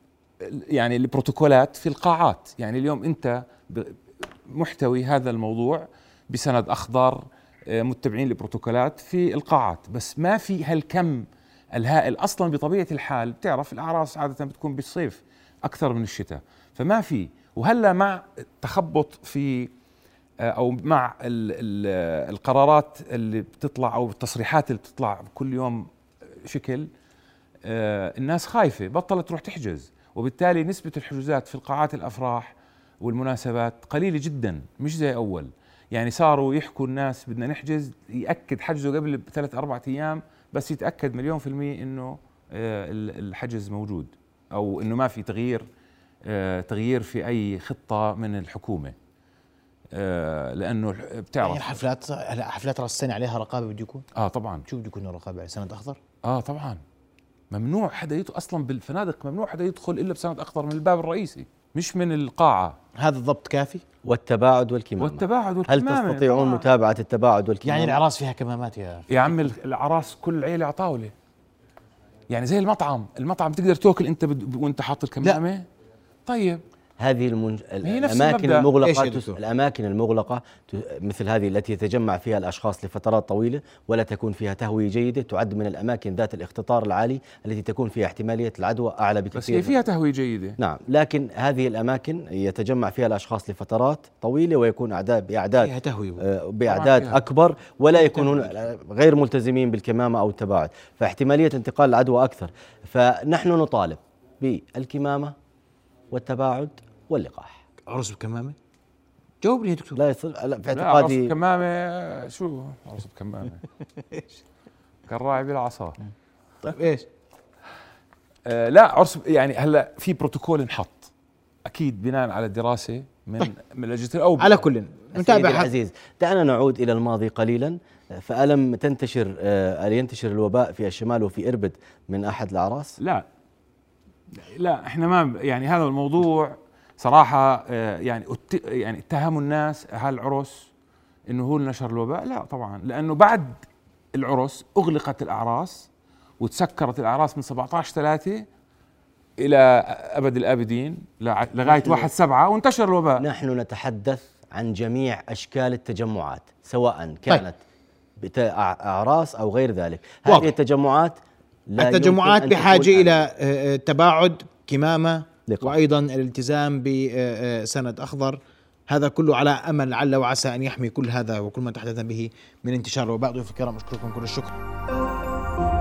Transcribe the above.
يعني البروتوكولات في القاعات. يعني اليوم أنت محتوي هذا الموضوع بسند أخضر آه، متبعين لبروتوكولات في القاعات. بس ما في هالكم الهائل. أصلا بطبيعة الحال بتعرف الأعراس عادة بتكون بالصيف أكثر من الشتاء. فما في وهلا مع تخبط في آه، أو مع ال ال القرارات اللي بتطلع أو التصريحات اللي بتطلع كل يوم شكل آه، الناس خايفة بطلت تروح تحجز. وبالتالي نسبة الحجوزات في القاعات الأفراح والمناسبات قليلة جدا مش زي أول. يعني صاروا يحكوا الناس بدنا نحجز يأكد حجزه قبل بثلاث أربع أيام بس يتأكد مليون في المية إنه آه، ال- الحجز موجود أو إنه ما في تغيير. تغيير في أي خطة من الحكومة. آه، لأنه الح- يعني بتعرف الحفلات هلا حفلات راس السنة عليها رقابة بده يكون؟ آه طبعا. شو بده يكون الرقابة على سند أخضر؟ آه طبعا. ممنوع حدا يدخل أصلا بالفنادق ممنوع حدا يدخل إلا بسند أخضر من الباب الرئيسي مش من القاعة. هذا الضبط كافي؟ والتباعد والكمامة. والتباعد هل والكمامة تستطيعون طبعاً. متابعة التباعد والكمامة؟ يعني الاعراس فيها كمامات يا يا عم العراس كل عيلة على طاوله يعني زي المطعم المطعم تقدر تأكل أنت بد... وأنت حاط الكمامه طيب. هذه نفس الأماكن المغلقة تس... الأماكن المغلقة ت... مثل هذه التي يتجمع فيها الأشخاص لفترات طويلة ولا تكون فيها تهوية جيدة تعد من الأماكن ذات الاختطار العالي التي تكون فيها احتمالية العدوى أعلى بكثير بس هي فيها تهوية جيدة. نعم لكن هذه الأماكن يتجمع فيها الأشخاص لفترات طويلة ويكون اعداد بأعداد فيها تهوية. آه، بأعداد فيها. أكبر ولا يكونون غير ملتزمين بالكمامة أو التباعد فاحتمالية انتقال العدوى أكثر. فنحن نطالب بالكمامة والتباعد واللقاح. عرس بكمامة؟ جاوبني يا دكتور. لا يصير لا في لا عرس اعتقادي بكمامة شو؟ عرس بكمامة. كالراعي بالعصا. طيب إيش؟ آه لا عرس يعني هلا في بروتوكول انحط. أكيد بناء على دراسه من من لجنه الأوبئة. على كل نتابع العزيز دعنا نعود إلى الماضي قليلا. فألم تنتشر آه، ينتشر الوباء في الشمال وفي إربد من أحد الأعراس؟ لا لا إحنا ما يعني هذا الموضوع صراحة آه، يعني يعني اتهموا الناس هالعرس إنه هو اللي نشر الوباء؟ لا طبعا لأنه بعد العرس أغلقت الأعراس وتسكرت الأعراس من 17 3 إلى أبد الآبدين لغاية 1 7 وانتشر الوباء. نحن نتحدث عن جميع أشكال التجمعات سواء كانت بت- أع- أعراس أو غير ذلك. هذه واضح. التجمعات التجمعات بحاجة إلى. آه، آه، تباعد كمامة لقاح. وأيضا الالتزام بسند أخضر هذا كله على أمل لعل وعسى أن يحمي كل هذا وكل ما تحدثنا به من انتشار الوباء ضيوف الكرام أشكركم كل الشكر